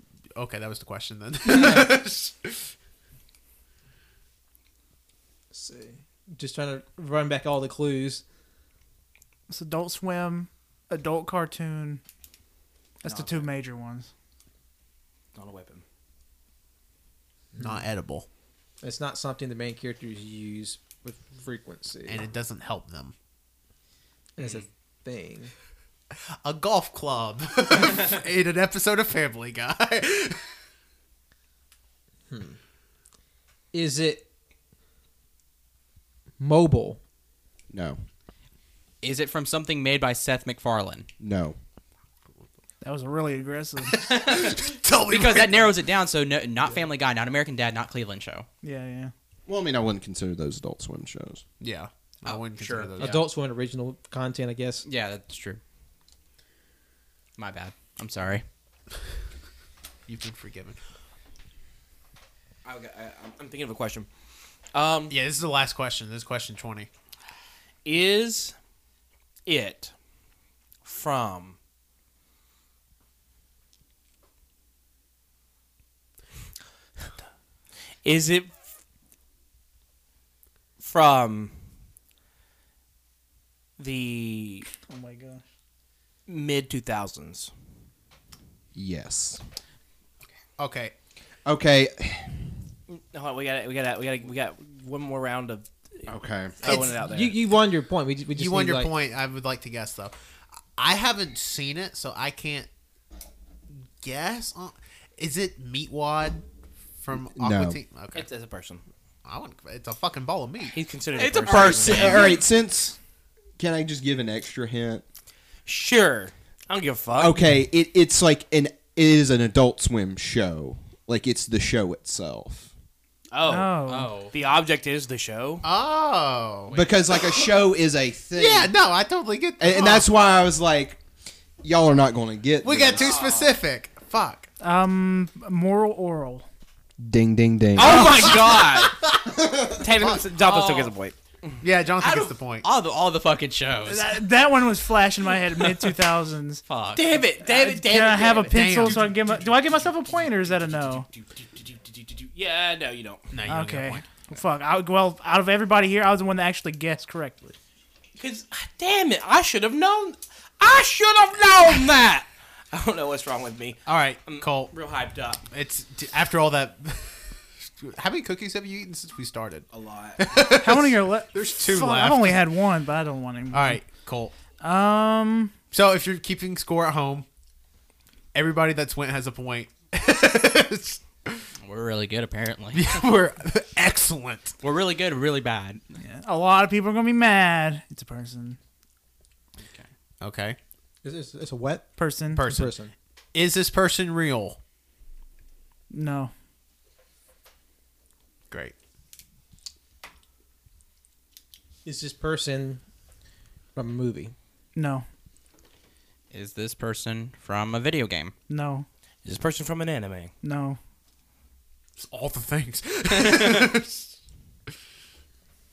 Okay, that was the question then. Just trying to run back all the clues. It's Adult Swim, Adult Cartoon. That's the Oh, two major ones. Not a weapon. Not edible, It's not something the main characters use with frequency. and it doesn't help them. It's a thing. A golf club in an episode of Family Guy. Is it mobile? No. Is it from something made by Seth MacFarlane? No. That was really aggressive. Tell me Because where- that narrows it down. So no, not Family Guy, not American Dad, not Cleveland Show. yeah, yeah. Well, I mean, I wouldn't consider those adult swim shows. yeah, I Oh, wouldn't sure. consider those. Adults want original content, I guess. Yeah, that's true. My bad. I'm sorry. You've been forgiven. I, am thinking of a question. Um, Yeah, this is the last question. This is question twenty. is it from Is it f- from the Oh my gosh. mid 2000s? Yes. Okay. Okay. No, we got we got we got we got one more round of Okay. throwing it out there. You, you won your point. We just, we just you won need, your like- point. I would like to guess though. I haven't seen it, so I can't guess. on- Is it Meatwad from Aqua No. Teen? Okay, it's, it's a person. I wouldn't, it's a fucking ball of meat. He's considered. It's a Person. All right. Since can I just give an extra hint? Sure. I don't give a fuck. Okay. It it's like an it is an Adult Swim show. Like it's the show itself. Oh. Oh. The object is the show. Oh, Because like a show is a thing. yeah, no, I totally get that. And, and that's why I was like, y'all are not going to get. we this. got too specific. Fuck. Um, moral oral. ding ding ding. Oh my god! Tatum, Jonathan still gets a point. Yeah, Jonathan Out gets of the point. All the all the fucking shows. That, that one was flashing my head mid two thousands. Fuck. Damn it! Damn it! Can I have a damn. pencil so I can give? My, do I give myself a point or is that a no? Yeah, no, you don't. No, you don't get a Okay. point. Fuck. I, well, out of everybody here, I was the one that actually guessed correctly. Because, ah, damn it, I should have known. I should have known that. I don't know what's wrong with me. All right, Cole. Real hyped up. It's after all that. How many cookies have you eaten since we started? A All lot. How many are left? There's two Fuck, left. I've only had one, but I don't want any. All right, Cole. Um. So if you're keeping score at home, everybody that's went has a point. We're really good apparently. We're excellent. We're really good, really bad. A lot of people are gonna be mad. It's a person. Okay. It's, it's, it's a what Person. Person. person? Is this person real? No. Great. Is this person from a movie? No. Is this person from a video game? No. Is this person from an anime? No. It's all the things.